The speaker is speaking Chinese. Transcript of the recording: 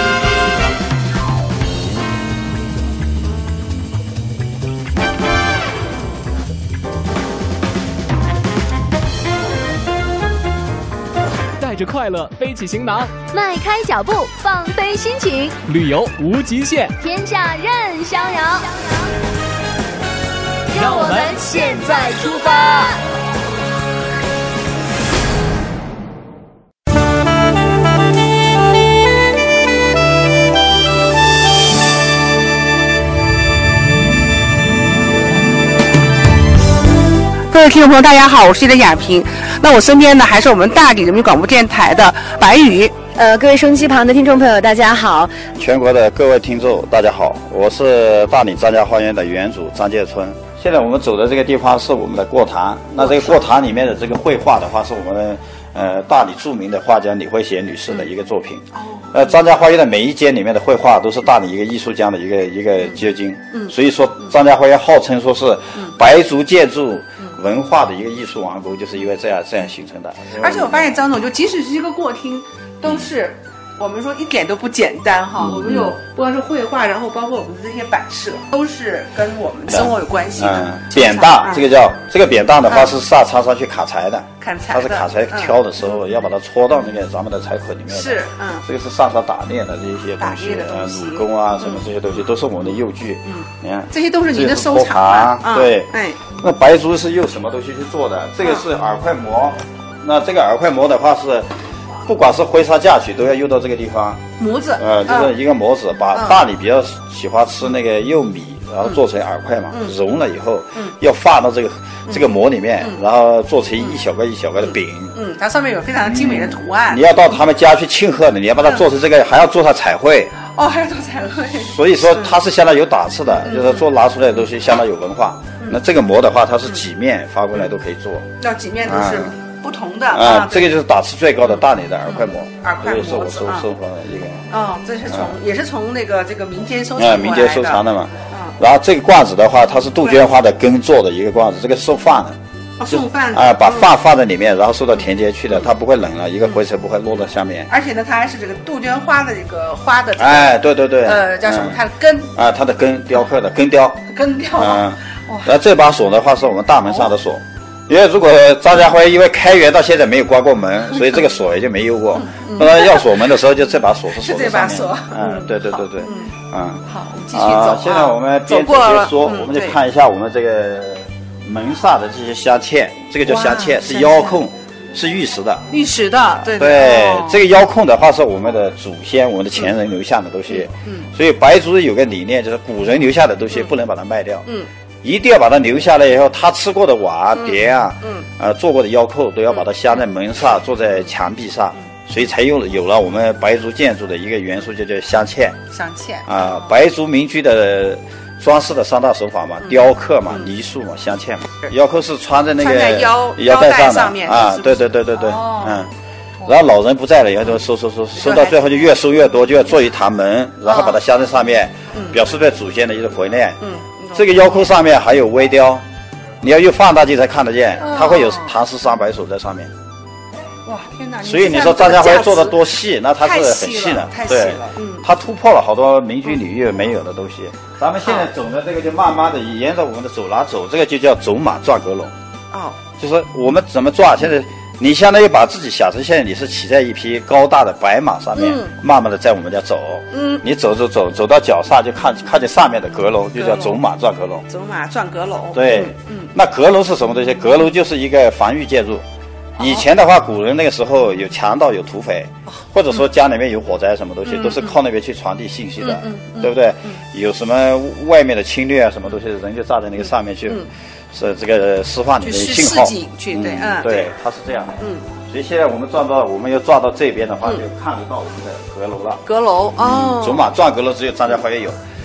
带着快乐，背起行囊，迈开脚步，放飞心情，旅游无极限。天下任逍遥。让我们现在出发。各位听众朋友，大家好，我是的亚萍。那我身边呢，还是我们大理人民广播电台的白宇。呃，各位收音机旁的听众朋友，大家好。全国的各位听众，大家好，我是大理张家花园的园主张建春。现在我们走的这个地方是我们的过堂，那这个过堂里面的这个绘画的话，是我们呃大理著名的画家李慧贤女士的一个作品。哦呃，张家花园的每一间里面的绘画都是大理一个艺术家的一个一个结晶。嗯，所以说张家花园号称说是嗯白族建筑。文化的一个艺术王国，就是因为这样这样形成的。而且我发现张总，就即使是一个过厅，都是、我们说一点都不简单哈。我们有不管是绘画，然后包括我们的这些摆设，都是跟我们生活有关系的。嗯，扁担这个叫这个扁担的话嗯是上苍上去砍柴的，砍柴它是的砍柴嗯挑的时候要把它戳到那个咱们的柴捆里面的。是嗯这个是上苍打猎的这些打东猎西的，东呃，西弩弓啊什么这些东西都是我们的幼具。嗯，你看这些都是您的这收佛藏啊盘嗯对，哎，那白珠是用什么东西去做的？这个是嗯饵块膜，那这个饵块膜的话是，不管是婚纱嫁娶都要用到这个地方。模子，呃，就是一个模子，把嗯大理比较喜欢吃那个幼米，然后做成饵块嘛，嗯融了以后，要放到这个这个馍里面，然后做成一小块一小块的饼。嗯，它上面有非常精美的图案嗯你。要到他们家去庆贺的，你要把它嗯做成这个，还要做上彩绘，哦，还有多彩绘。所以说它是相当有档次嗯的，就是做拿出来的东西相当有文化。那这个馍的话，它嗯是几面发过来都可以做，要几面都是啊不同的啊，这对个就是档次最高的大理的饵块馍，饵块这也是馍我子收啊收藏的一个。哦，这是从、啊也是从那个这个民间收藏哎，过民来间收藏的嘛。嗯然后这个罐子的话，它是杜鹃花的根做的一个罐子，这个送饭的。哦送饭的啊，把嗯饭放在里面，然后送到田间去的，它不会冷了，一个灰尘不会落到下面。而且呢，它还是这个杜鹃花的这个花的这个、哎，对对对，呃叫什么？嗯它的根啊，它的根雕刻的根雕，根雕嗯啊，，然后这把锁的话是我们大门上的哦锁，因为如果张家辉因为开园到现在没有关过门，嗯所以这个锁也就没有过。那要锁门的时候，就这把锁是锁在上 是这面把锁的。嗯，对对对对，嗯。好，我们继续走啊，现在我们走边走过了嗯边，说，我们就对看一下我们这个门萨的这些镶嵌，这个叫镶哇嵌，是镶腰嵌控，是玉石的。玉石的，对哦对，这个个腰控的话是我们的祖先、我们的前人留下的东西。嗯，所以白族有个理念，就是古人留下的东西不能把它卖掉。嗯。一定要把它留下来以后，他吃过的碗啊、碟啊，嗯，呃，做过的腰扣都要把它镶在门上，做在墙壁上，所以才有了有了我们白族建筑的一个元素，就叫镶嵌。镶嵌啊，白族民居的装饰的三大手法嘛，嗯雕刻嘛，泥塑嘛，镶嵌嘛。腰扣是穿在那穿在个腰带腰带的上面啊是，不对是对对对对，哦嗯。然后老人不在了以后就收收收，还收哦到最后就越收越多，就要做一堂门，然后把它镶在上面，表示对祖先的一个怀念。嗯，这个腰扣上面还有微雕，你要用放大镜才看得见，哦它会有唐诗三百首在上面。哇天哪！所以你说啊这张家样的辉价值做的多细，那他是很细的，太细了太对细了，嗯他突破了好多民居领域没有的东西。咱们现在走的这个就慢慢的沿着我们的走廊走，这个就叫走马转阁龙，哦，就是我们怎么转。现在你相当于把自己想成现在你是骑在一匹高大的白马上面，慢慢的在我们家走，嗯，你走走走走到脚下就看看见上面的阁楼，就叫走马转阁龙。走马转阁楼，对，那阁楼是什么东西？阁楼就是一个防御建筑。以前的话，古人那个时候有强盗、有土匪，或者说家里面有火灾什么东西，都是靠那边去传递信息的，对不对？有什么外面的侵略啊，什么东西，人就站在那个上面去，是这个释放你去的试信号市。井去，对，嗯，对，，它是这样的。嗯，所以现在我们转到，我们要转到这边的话，就看得到我们的阁楼了。阁楼哦，走嗯马转阁楼只有张家花园有，